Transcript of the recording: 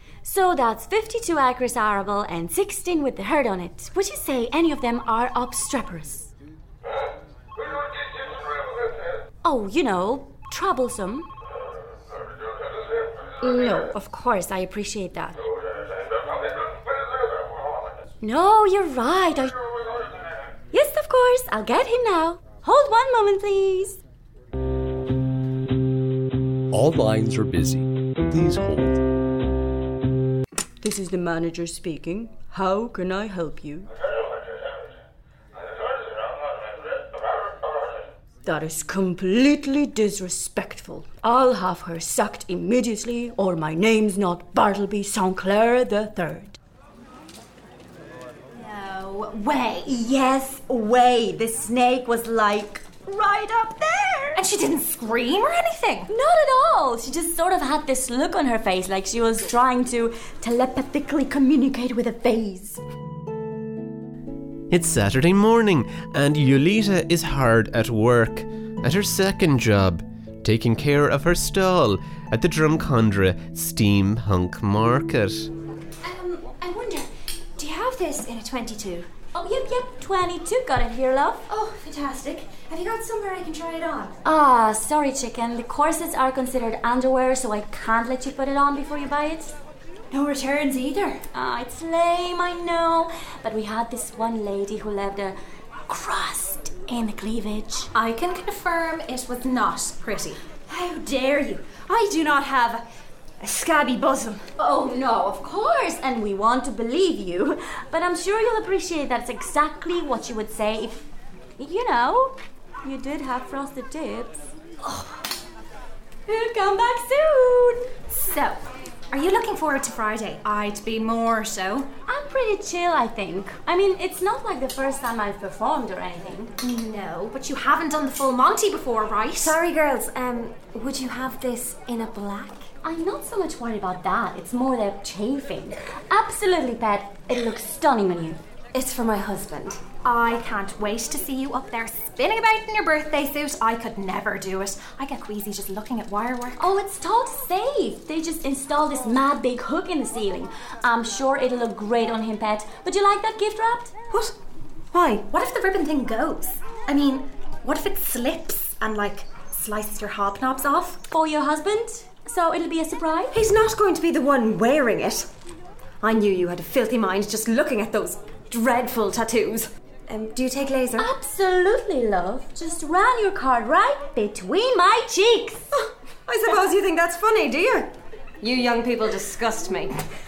So that's 52 acres arable and 16 with the herd on it. Would you say any of them are obstreperous? Oh, you know, troublesome. No, of course, I appreciate that. No, you're right. I... Yes, of course, I'll get him now. Hold one moment, please. All lines are busy. Please hold. This is the manager speaking. How can I help you? That is completely disrespectful. I'll have her sacked immediately, or my name's not Bartleby St. Clair the Third. No way. Yes, way. The snake was like right up there. And she didn't scream or anything. Not at all. She just sort of had this look on her face like she was trying to telepathically communicate with a face. It's Saturday morning, and Yulita is hard at work at her second job, taking care of her stall at the Drumcondra Steampunk Market. Um, I wonder, do you have this in a 22? Oh, yep, yep. 22. Got it here, love. Oh, fantastic. Have you got somewhere I can try it on? Ah, sorry, chicken. The corsets are considered underwear, so I can't let you put it on before you buy it. No returns either. Ah, it's lame, I know. But we had this one lady who left a crust in the cleavage. I can confirm it was not pretty. How dare you? I do not have a scabby bosom. Oh, no, of course. And we want to believe you. But I'm sure you'll appreciate that's exactly what you would say if, you know, you did have frosted tips. We'll come back soon. So, are you looking forward to Friday? I'd be more so. I'm pretty chill, I think. I mean, it's not like the first time I've performed or anything. No, but you haven't done the full Monty before, right? Sorry, girls. Um, would you have this in a black? I'm not so much worried about that. It's more the chafing. Absolutely, Pet. It looks stunning on you. It's for my husband. I can't wait to see you up there spinning about in your birthday suit. I could never do it. I get queasy just looking at wire work. Oh, it's totally safe. They just installed this mad big hook in the ceiling. I'm sure it'll look great on him, Pet. Would you like that gift wrapped? What? Why? What if the ribbon thing goes? I mean, what if it slips and like slices your hobnobs off? For your husband? So it'll be a surprise? He's not going to be the one wearing it. I knew you had a filthy mind just looking at those dreadful tattoos. Um, do you take laser? Absolutely, love. Just ran your card right between my cheeks. I suppose you think that's funny, do you? You young people disgust me.